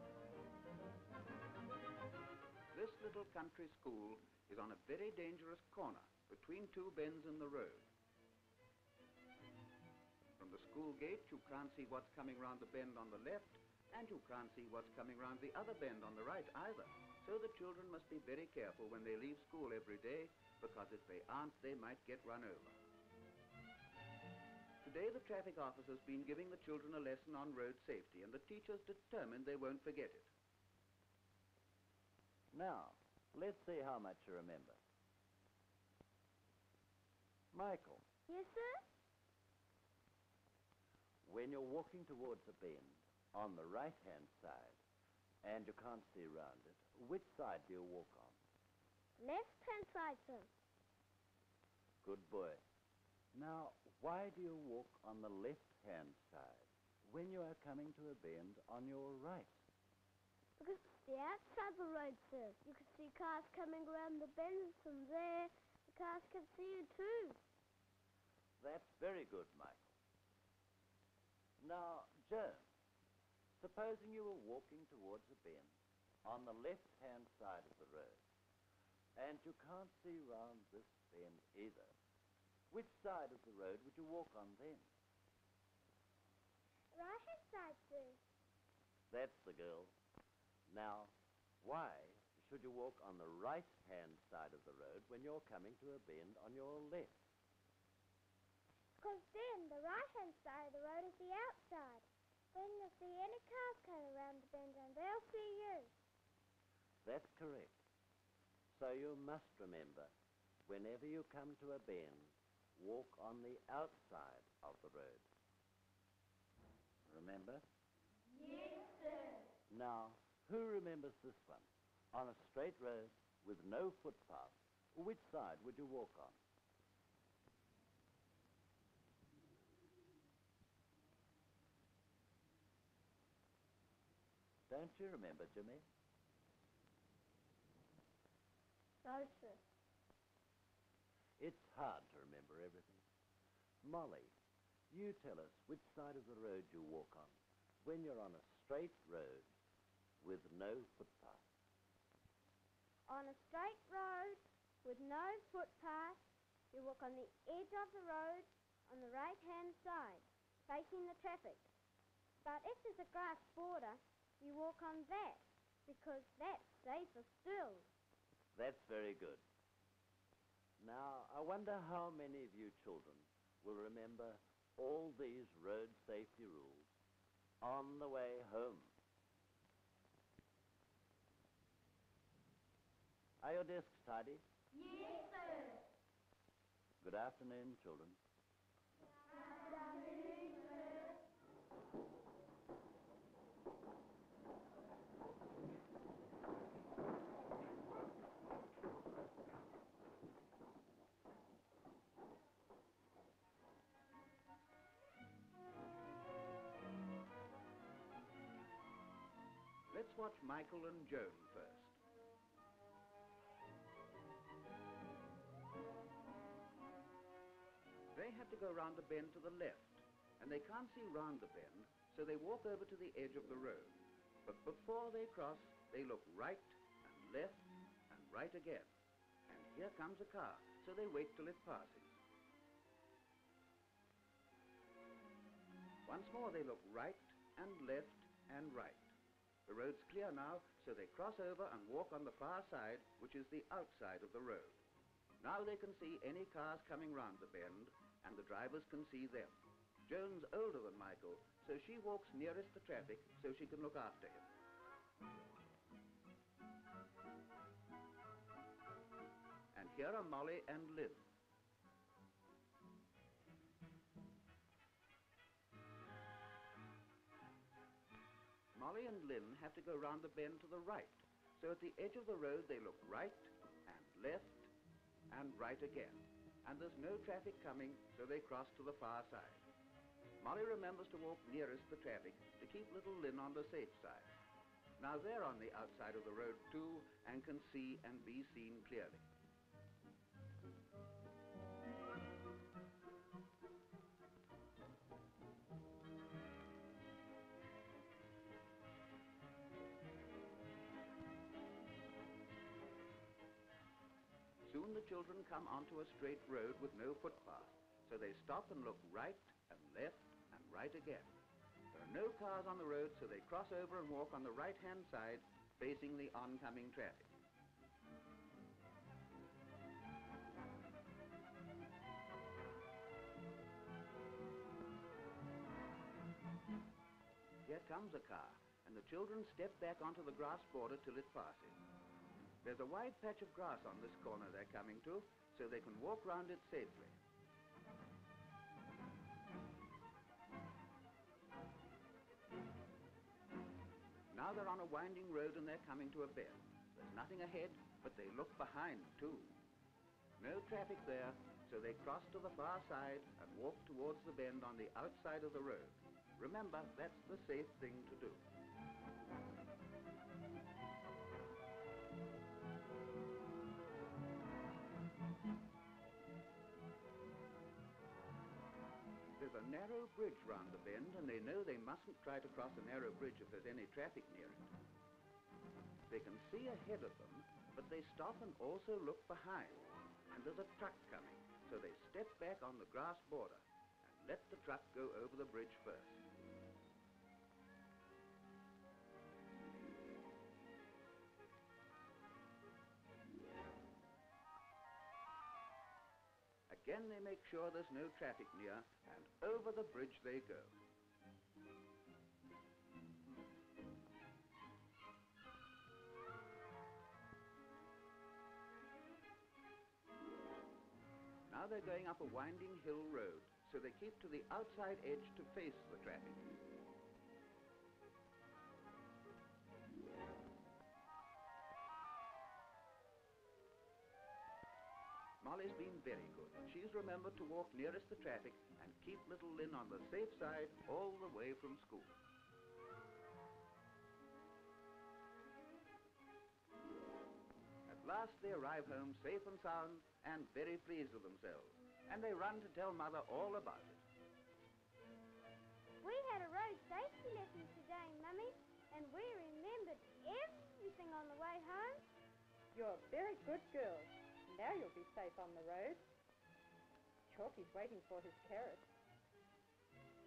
This little country school is on a very dangerous corner between two bends in the road. From the school gate, you can't see what's coming round the bend on the left, and you can't see what's coming round the other bend on the right either. So the children must be very careful when they leave school every day, because if they aren't, they might get run over. Today, the traffic officer's been giving the children a lesson on road safety, and the teacher's determined they won't forget it. Now, let's see how much you remember. Michael, Yes, sir? when you're walking towards a bend on the right-hand side and you can't see around it, which side do you walk on? Left-hand side, sir. Good boy. Now, why do you walk on the left-hand side when you are coming to a bend on your right? Because the outside of the road, sir. You can see cars coming around the bend from there. The cars can see you too. That's very good, Michael. Now, Joan, supposing you were walking towards a bend on the left-hand side of the road, and you can't see round this bend either, which side of the road would you walk on then? Right-hand side, sir. That's the girl. Now, why should you walk on the right-hand side of the road when you're coming to a bend on your left? Because then the right-hand side of the road is the outside. Then you'll see any cars coming around the bend and they'll see you. That's correct. So you must remember, whenever you come to a bend, walk on the outside of the road. Remember? Yes, sir. Now, who remembers this one? On a straight road with no footpath, which side would you walk on? Don't you remember, Jimmy? No, sir. It's hard remember everything. Molly, you tell us which side of the road you walk on when you're on a straight road with no footpath. On a straight road with no footpath, you walk on the edge of the road on the right-hand side, facing the traffic. But if there's a grass border, you walk on that, because that's safer still. That's very good. Now, I wonder how many of you children will remember all these road safety rules on the way home. Are your desks tidy? Yes, sir. Good afternoon, children. Good afternoon, Let's watch Michael and Joan first. They have to go round the bend to the left, and they can't see round the bend, so they walk over to the edge of the road. But before they cross, they look right and left and right again. And here comes a car, so they wait till it passes. Once more they look right and left and right. The road's clear now, so they cross over and walk on the far side, which is the outside of the road. Now they can see any cars coming round the bend, and the drivers can see them. Joan's older than Michael, so she walks nearest the traffic so she can look after him. And here are Molly and Lynn. Molly and Lynn have to go round the bend to the right. So at the edge of the road, they look right and left and right again. And there's no traffic coming, so they cross to the far side. Molly remembers to walk nearest the traffic to keep little Lynn on the safe side. Now they're on the outside of the road too and can see and be seen clearly. The children come onto a straight road with no footpath, so they stop and look right and left and right again. There are no cars on the road, so they cross over and walk on the right-hand side, facing the oncoming traffic. Here comes a car, and the children step back onto the grass border till it passes. There's a wide patch of grass on this corner they're coming to, so they can walk round it safely. Now they're on a winding road and they're coming to a bend. There's nothing ahead, but they look behind too. No traffic there, so they cross to the far side and walk towards the bend on the outside of the road. Remember, that's the safe thing to do. There's a narrow bridge round the bend, and they know they mustn't try to cross a narrow bridge if there's any traffic near it. They can see ahead of them, but they stop and also look behind. And there's a truck coming, so they step back on the grass border and let the truck go over the bridge first. Again they make sure there's no traffic near, and over the bridge they go. Now they're going up a winding hill road, so they keep to the outside edge to face the traffic. Molly's been very good. She's remembered to walk nearest the traffic and keep little Lynn on the safe side all the way from school. At last they arrive home safe and sound and very pleased with themselves. And they run to tell Mother all about it. We had a road safety lesson today, Mummy, and we remembered everything on the way home. You're a very good girl. Now you'll be safe on the road. Chalky's waiting for his carrot.